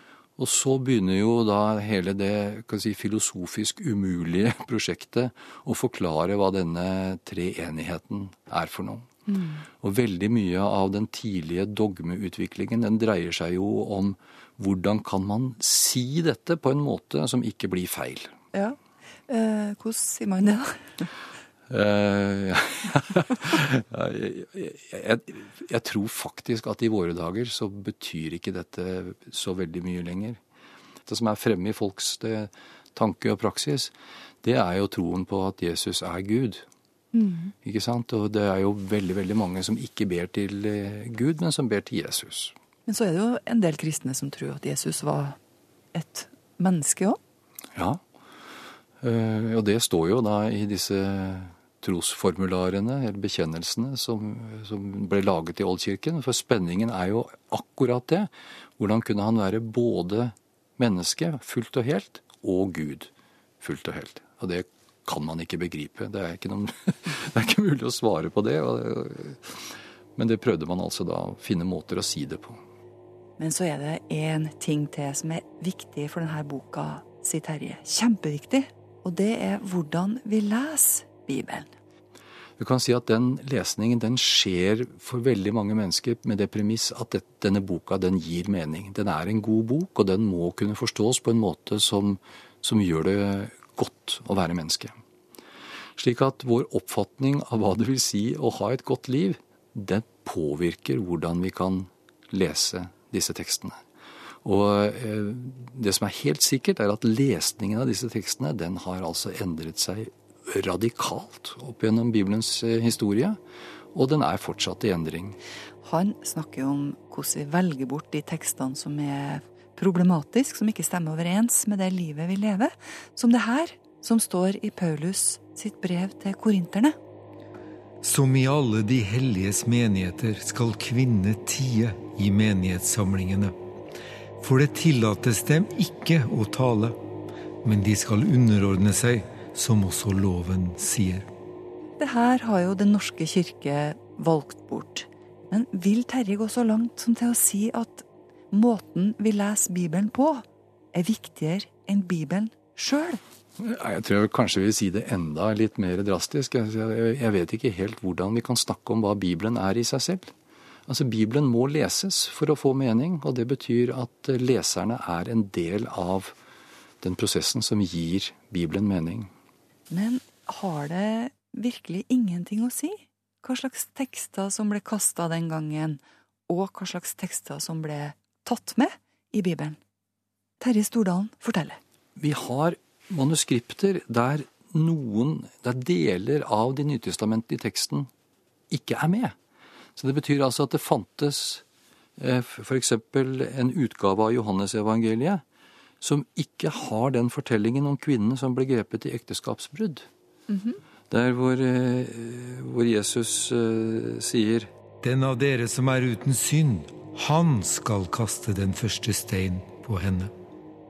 Og så begynner jo da hele det si, filosofisk umulige prosjektet å forklare hva denne treenigheten er for noe. Og veldig mye av den tidlige dogmeutviklingen den dreier seg jo om hvordan kan man si dette på en måte som ikke blir feil. Ja. Eh, hvordan sier man det, da? Eh, jeg, jeg, jeg tror faktisk at i våre dager så betyr ikke dette så veldig mye lenger. Det som er fremme i folks det, tanke og praksis, det er jo troen på at Jesus er Gud. Mm. Ikke sant? Og det er jo veldig, veldig mange som ikke ber til eh, Gud, men som ber til Jesus. Men så er det jo en del kristne som tror at Jesus var et menneske òg. Ja. Eh, Og det står jo da i disse trosformularene, eller bekjennelsene, som, som ble laget i Oldkirken. For spenningen er jo akkurat det. Hvordan kunne han være både menneske, fullt og helt, og Gud, fullt og helt? Og det kan man ikke begripe. Det er ikke, noen, det er ikke mulig å svare på det. Men det prøvde man altså da å finne måter å si det på. Men så er det én ting til som er viktig for denne boka, sier Terje. Kjempeviktig. Og det er hvordan vi leser Bibelen. Du kan si at den lesningen den skjer for veldig mange mennesker med det premiss at det, denne boka den gir mening. Den er en god bok, og den må kunne forstås på en måte som, som gjør det godt å være menneske. Slik at vår oppfatning av hva det vil si å ha et godt liv, den påvirker hvordan vi kan lese disse tekstene. Og eh, det som er helt sikkert, er at lesningen av disse tekstene den har altså endret seg radikalt opp gjennom Bibelens eh, historie, og den er fortsatt i endring. Han snakker jo om hvordan vi velger bort de tekstene som er problematiske, som ikke stemmer overens med det livet vi lever. Som det her, som står i Paulus sitt brev til korinterne. Som i alle de helliges menigheter skal kvinner tie i menighetssamlingene. For det tillates dem ikke å tale, men de skal underordne seg, som også loven sier. Det her har jo Den norske kirke valgt bort. Men vil Terje gå så langt som til å si at måten vi leser Bibelen på, er viktigere enn Bibelen sjøl? Jeg tror jeg kanskje vil si det enda litt mer drastisk. Jeg- vet ikke helt hvordan vi kan snakke om hva Bibelen er i seg selv. Altså, Bibelen må leses for å få mening, og det betyr at leserne er en del av den prosessen som gir Bibelen mening. Men har det virkelig ingenting å si hva slags tekster som ble kasta den gangen, og hva slags tekster som ble tatt med i Bibelen? Terje Stordalen forteller. Vi har manuskripter der noen, der deler av de nytestamentlige teksten ikke er med. Så det betyr altså at det fantes eh, f.eks. en utgave av Johannesevangeliet som ikke har den fortellingen om kvinnen som ble grepet i ekteskapsbrudd. Mm -hmm. Der hvor, eh, hvor Jesus uh, sier Den av dere som er uten synd, han skal kaste den første stein på henne.